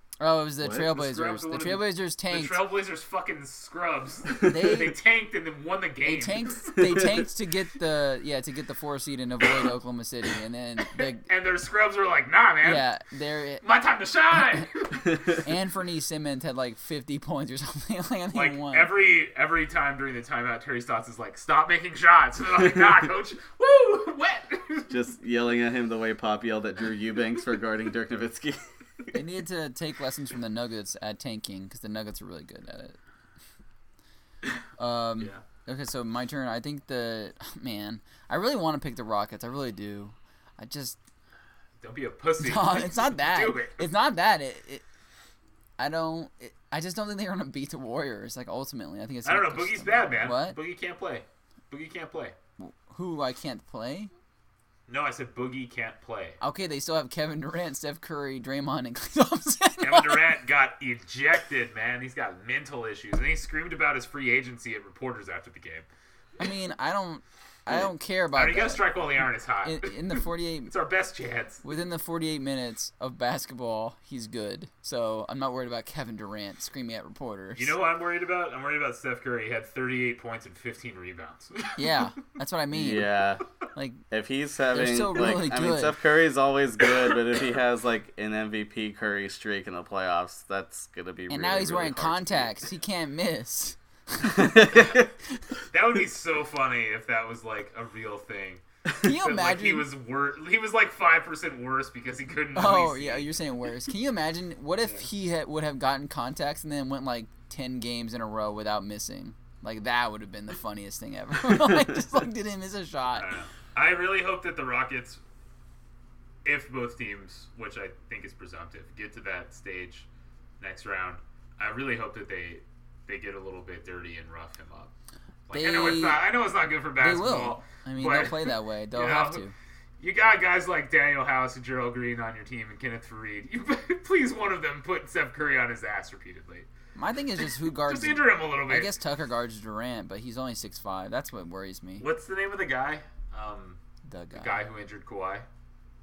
Oh, it was the What? Trailblazers. Describe the The one- Trailblazers tanked. The Trailblazers fucking Scrubs. They- they tanked and then won the game. They tanked. They tanked to get the yeah to get the four seed and avoid Oklahoma City, and then they And their Scrubs were like, nah, man. yeah they're My time to shine. Anthony Simmons had like 50 points or something. Like, I think he like won. every every time during the timeout, Terry Stotts is like, stop making shots. And they're like, nah, coach. Woo, wet. just yelling at him the way Pop yelled at Drew Eubanks for guarding Dirk Nowitzki. They needed to take lessons from the Nuggets at tanking because the Nuggets are really good at it. Um, yeah. Okay, so my turn. I think the man. I really want to pick the Rockets. I really do. I just Don't be a pussy. Don, it's not that. Do it. It's not that. It. it I don't. It, I just don't think they're gonna beat the Warriors. Like ultimately, I think it's. I don't know. not just Boogie's them. bad, man. What? Boogie can't play. Boogie can't play. Who I can't play? No, I said Boogie can't play. Okay, they still have Kevin Durant, Steph Curry, Draymond, and Klay Thompson. Kevin Durant got ejected, man. He's got mental issues, and he screamed about his free agency at reporters after the game. I mean, I don't, I don't care I about mean, you gotta that. strike while the iron is hot. In, in the 48 it's our best chance. within the 48 minutes of basketball, he's good. So I'm not worried about Kevin Durant screaming at reporters. You know what I'm worried about? I'm worried about Steph Curry. He had 38 points and 15 rebounds. Yeah, that's what I mean. Yeah. Like, If he's having still like really I mean good. Steph Curry's always good, but if he has like an MVP Curry streak in the playoffs, that's gonna be and really, now he's really wearing hard contacts. He can't miss. to beat. that would be so funny if that was like a real thing. Can you That, like imagine? he was wor- he was like five percent worse because he couldn't. oh really see. yeah, you're saying worse. Can you imagine? What if he ha- would have gotten contacts and then went like 10 games in a row without missing? Like that would have been the funniest thing ever. like just like didn't miss a shot. I don't know. I really hope that the Rockets, if both teams, which I think is presumptive, get to that stage next round, I really hope that they they get a little bit dirty and rough him up. Like, I know it's They- not. I know it's not good for They basketball. will. I mean, but they'll play that way. They'll you know, have to. You got guys like Daniel House and Gerald Green on your team, and Kenneth Faried. You please one of them put Steph Curry on his ass repeatedly. My thing is just who guards. Just injure him a little bit. I guess Tucker guards Durant, but he's only 6'5". That's what worries me. What's the name of the guy? Um, The guy. guy who injured Kawhi.